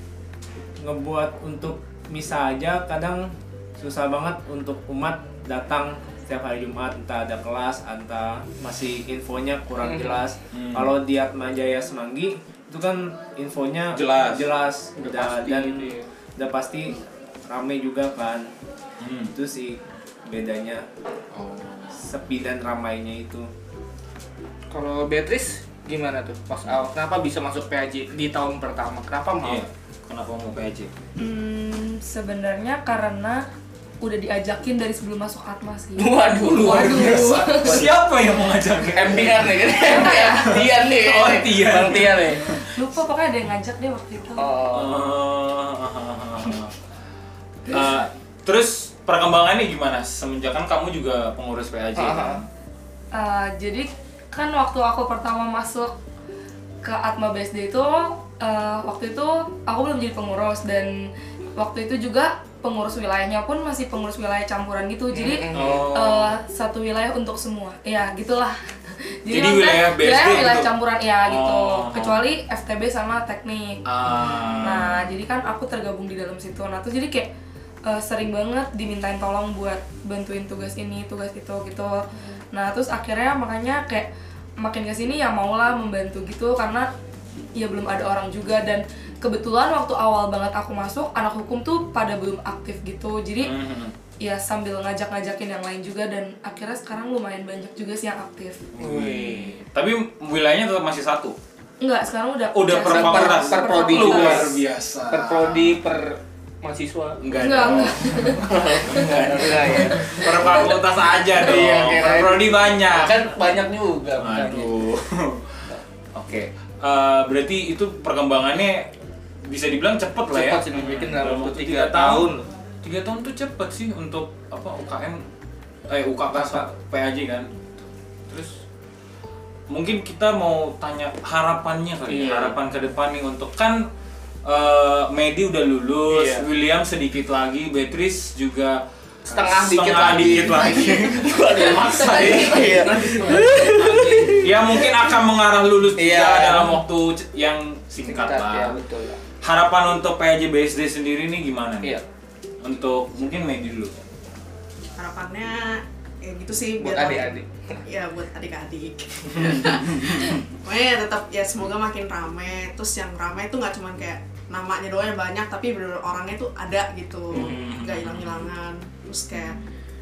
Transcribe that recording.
ngebuat untuk misa aja kadang susah banget untuk umat datang setiap hari Jumat entah ada kelas entah masih infonya kurang jelas kalau di Atmajaya Semanggi itu kan infonya Jelas. jelas Udah udah pasti dan gitu ya. udah pasti rame juga kan Hmm. itu sih bedanya Oh. sepi dan ramainya itu Kalau Beatrice gimana tuh pas awal? Kenapa bisa masuk PAJ di tahun pertama? Kenapa mau? Iya. Kenapa mau PAJ? Hmm, sebenarnya karena udah diajakin dari sebelum masuk Atma sih. Waduh, luar Waduh. biasa. Siapa yang mau ngajak? MPR nih, kan? Tian nih, Oh, Tian. Bang Tian nih. Lupa pokoknya ada yang ngajak deh waktu itu. Oh. Eh, Ah. terus perkembangannya gimana? Semenjak kan kamu juga pengurus PAJ Aha. kan? Eh, jadi kan waktu aku pertama masuk ke Atma BSD itu eh, waktu itu aku belum jadi pengurus dan waktu itu juga pengurus wilayahnya pun masih pengurus wilayah campuran gitu jadi Oh. eh, satu wilayah untuk semua ya gitulah Jadi maksudnya wilayah BSD wilayah, wilayah untuk- campuran ya gitu Oh. kecuali FTB sama teknik Ah. Nah, jadi kan aku tergabung di dalam situ. Nah, terus jadi kayak eh, sering banget dimintain tolong buat bantuin tugas ini, tugas itu gitu. Nah, terus akhirnya makanya kayak makin ke sini ya maulah membantu gitu karena ya belum ada orang juga dan kebetulan waktu awal banget aku masuk anak hukum tuh pada belum aktif gitu. Jadi Mhm. ya sambil ngajak-ngajakin yang lain juga dan akhirnya sekarang lumayan banyak juga sih yang aktif. Wih. Tapi wilayahnya tetap masih satu. Enggak, sekarang udah Udah Iya, per per- fakultas. per prodi fakultas. juga. biasa. per prodi per mahasiswa Enggak. Enggak, dong. enggak. enggak enggak ya Per fakultas aja dong. Iya, kirain. per prodi banyak. kan banyak juga makanya. Nah, Aduh. Oke. Eh, berarti itu perkembangannya bisa dibilang cepet lah ya. Cepet sih, dibikin dalam Dalam waktu waktu tiga tiga tahun. tahun. Tiga tahun tuh cepet sih untuk apa UKM eh UKK sa- PAJ kan. Terus mungkin kita mau tanya harapannya kali ya, Iya. harapan ke depan nih untuk kan eh, Medi udah lulus, Iya. William sedikit lagi, Beatrice juga setengah dikit setengah lagi dikit lagi. Maksa ya. Iya. ya mungkin akan mengarah lulus juga Iya. dalam waktu c- yang singkat Singkat, ya, lah. betul lah. Harapan untuk PAJ BSD sendiri nih gimana? nih? Iya. Untuk mungkin Medi dulu. harapannya ya gitu sih Buat Iya. biar- adik-adik. ya buat adik-adik pokoknya tetap ya semoga makin rame terus yang rame itu nggak cuman kayak namanya doang yang banyak tapi bener orangnya tuh ada gitu nggak hilang-hilangan terus kayak